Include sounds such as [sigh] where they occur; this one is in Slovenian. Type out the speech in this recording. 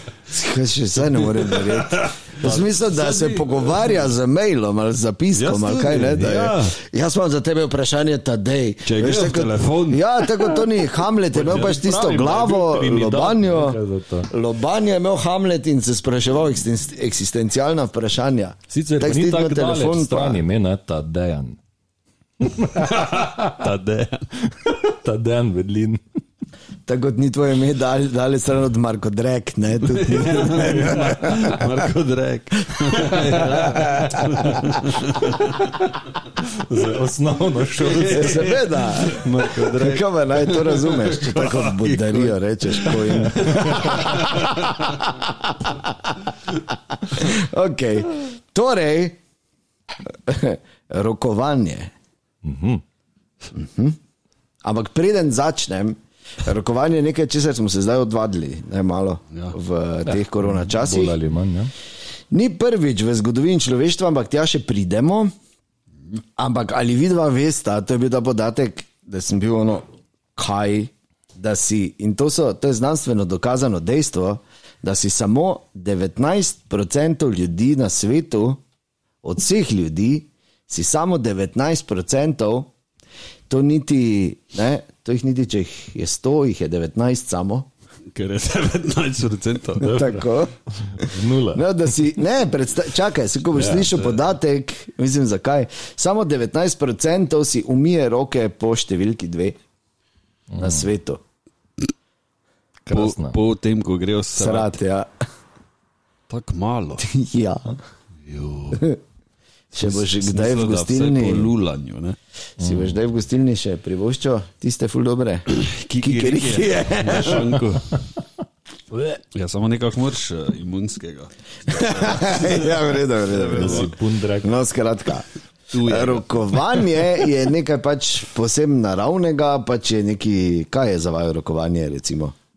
Kaj še zdaj ne morem verjeti. Jaz mislim, da se pogovarja z mailom ali zapiskom Jaz ali tudi, kaj ne. da je- ja. Jaz imam za tebe vprašanje, Tadej. Če Veš, gre v tako- telefon. Ja, tako to ni. Hamlet je imel pač tisto pravim, da je glavo, bil Trinidad, lobanjo. nekaj za to. Lobanjo je imel Hamlet in se spraševal eksisten- eksistencialna vprašanja. Sicer Tako tak ni stisnil tako telefon, telefon pa- stran ime, ne, ta [laughs] dejan. Ta dejan. Ta dejan vedlin. Tako kot ni tvoje ime, dal- dali stran od Marko Drek, ne, tudi ni. Marko Drek. Z osnovno šolsko. [laughs] Ja, Seveda, [laughs] kako me naj to razumeš, če tako budarijo rečeš, ko [laughs] jim. okay. Torej, rokovanje. Mhm. Ampak preden začnem, rokovanje je nekaj, česar smo se zdaj odvadili, ne malo ja. v teh korona Bolj časih. ali manj, ja. Ni prvič v zgodovini človeštva, ampak tja še pridemo. Ampak ali vidva veste, to je bil ta podatek, da sem bil ono, kaj da si. In to, so, to je znanstveno dokazano dejstvo, da si samo 19% ljudi na svetu, od vseh ljudi, si samo 19%, to, niti, ne, to jih niti, če jih je 100, jih je 19 samo. Ker je 19%. Ja, Tako. Nula. No, da si, ne, predsta, čakaj, se ko boš slišal podatek, mislim zakaj. Samo 19% si umije roke po številki dve na svetu. Po, Krasno. po tem, ko grejo srat. Srat, ja. [laughs] Tako malo. ja. Če boš kdaj v Mislim, da vsaj gostilni, Po lulanju, ne? si boš kdaj v gostilni še privoščil tiste ful dobre. Kikiriki je. Na šanku. Ja, samo nekako moraš eh, imunskega. [laughs] ja, v redu, v redu. v Da redu. si pundrek. No, skratka. Tujega. Rokovanje je nekaj pač posebno naravnega, pač je neki, kaj je za vaju rokovanje, recimo.